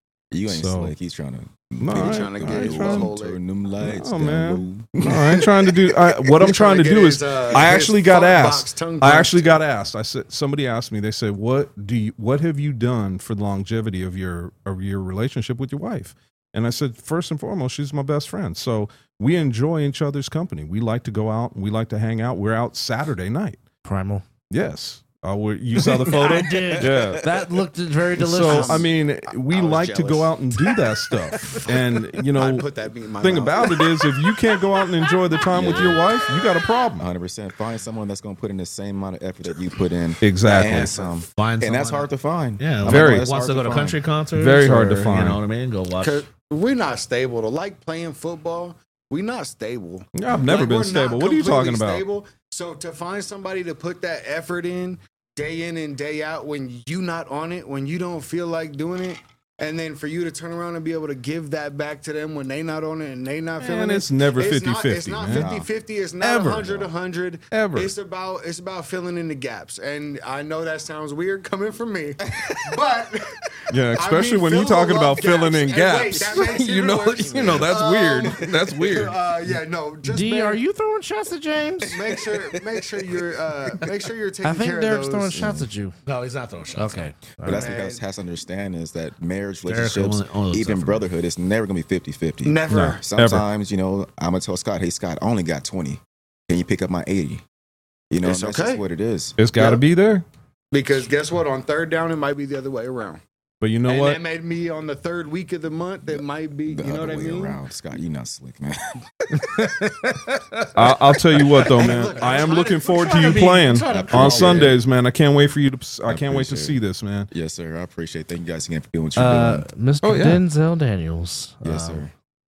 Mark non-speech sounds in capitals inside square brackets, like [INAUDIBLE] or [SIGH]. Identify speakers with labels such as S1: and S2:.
S1: You ain't
S2: So-
S1: slick. He's trying to.
S2: No,
S3: He
S2: I,
S3: tryna
S2: ain't-
S3: get
S2: I ain't
S3: his
S2: trying-
S3: whole-
S1: turn them lights
S2: No,
S1: down
S2: man.
S1: low.
S2: no, I ain't trying to do.
S3: [LAUGHS]
S2: I, what I'm
S3: He's
S2: trying to
S3: get
S2: do is
S3: his, uh,
S2: I
S3: his
S2: actually got
S3: funk
S2: asked.
S3: box tongue
S2: I
S3: punched.
S2: actually got asked. I said somebody asked me. They said, "What do you? What have you done for the longevity of your of your relationship with your wife?" And I said, first and foremost, she's my best friend. So we enjoy each other's company. We like to go out. We like to hang out. We're out Saturday night.
S4: Primal.
S2: Yes. Uh, we you saw
S4: [LAUGHS]
S2: the photo.
S4: I did.
S2: Yeah.
S4: That looked very delicious.
S2: So I mean, we
S3: I was
S2: like to go
S3: jealous.
S2: out and do
S3: [LAUGHS]
S2: that stuff. and you
S3: I'd
S2: know,
S3: put that meat in my
S2: thing
S3: mouth.
S2: about it is, if you can't go out and enjoy the time with your wife, you got a problem.
S1: 100%. Find someone that's going to put in the same amount of effort that you put in.
S2: Exactly.
S1: And, some.
S5: Find
S1: and that's
S5: someone-
S1: hard to find.
S5: Yeah,
S1: I'm
S2: Very.
S1: like, oh,
S2: that's
S5: wants to go
S1: hard
S5: to
S1: find.
S5: country concerts.
S2: Very hard to
S5: or,
S2: find.
S5: You know what I mean? Go watch.
S3: Cause we're not stable. To like playing football, we're not stable.
S2: Yeah, I've never
S3: Like,
S2: been
S3: we're
S2: stable.
S3: not
S2: What are you talking
S3: completely Stable.
S2: about?
S3: So to find somebody to put that effort in day in and day out when you not on it, when you don't feel like doing it, and then for you to turn around and be able to give that back to them when they not on it and they not feeling
S2: And
S3: it.
S2: it's never
S3: It's
S2: 50
S3: not, it's
S2: 50.
S3: not
S2: man.
S3: 50 50. It's not
S2: Ever.
S3: 100 100.
S2: Ever.
S3: It's about it's about filling in the gaps. And I know that sounds weird coming from me, [LAUGHS] but
S2: Yeah, especially when you're
S3: fill the
S2: talking
S3: love
S2: about filling in
S3: gaps.
S2: gaps.
S3: And wait,
S2: [LAUGHS]
S3: that makes
S2: you
S3: even
S2: know,
S3: worse.
S2: you know that's
S3: Um,
S2: weird. That's weird.
S5: [LAUGHS]
S3: uh, yeah, no. Just
S4: D,
S3: make,
S4: are you throwing shots at James?
S3: [LAUGHS] make sure make sure you're uh, make sure you're taking
S4: I think
S3: care
S4: Derek's
S3: of
S4: throwing
S3: those.
S4: shots at you.
S5: No, he's not throwing shots.
S4: Okay.
S1: But that's what
S3: Man.
S1: guys has to understand is that marriage
S5: Derek
S1: relationships,
S5: only- only
S1: even
S5: suffered.
S1: brotherhood, it's never going to be 50 50.
S3: Never.
S1: Sometimes, you know, I'm going to tell Scott, hey, Scott, I only got 20. Can you pick up my 80? You know,
S3: It's
S1: and that's
S3: okay.
S1: just what it is.
S2: It's got to
S3: Yeah.
S2: be there.
S3: Because guess what? On third down, it might be the other way around.
S2: But you know
S3: and
S2: what?
S3: that made me on the third week of the month. It might be.
S1: The
S3: you know
S1: other
S3: what I
S1: way
S3: mean? [LAUGHS]
S1: around. Scott, you're not slick, man.
S2: I, I'll tell you what, though, man.
S3: look,
S2: I
S3: I'm
S2: am
S3: trying
S2: looking
S3: to-
S2: forward to
S3: trying
S2: you
S3: to be-
S2: playing
S3: trying to
S2: on
S3: promote it.
S2: Sundays, man. I can't wait for you to. I
S1: I
S2: can't wait to
S1: appreciate
S2: see this, man.
S1: yes, sir. I appreciate Thank you guys again for doing what you're
S4: Uh, Mr.
S2: Oh, yeah.
S4: Denzel Daniels.
S1: doing. Yes,
S4: Um,
S1: sir.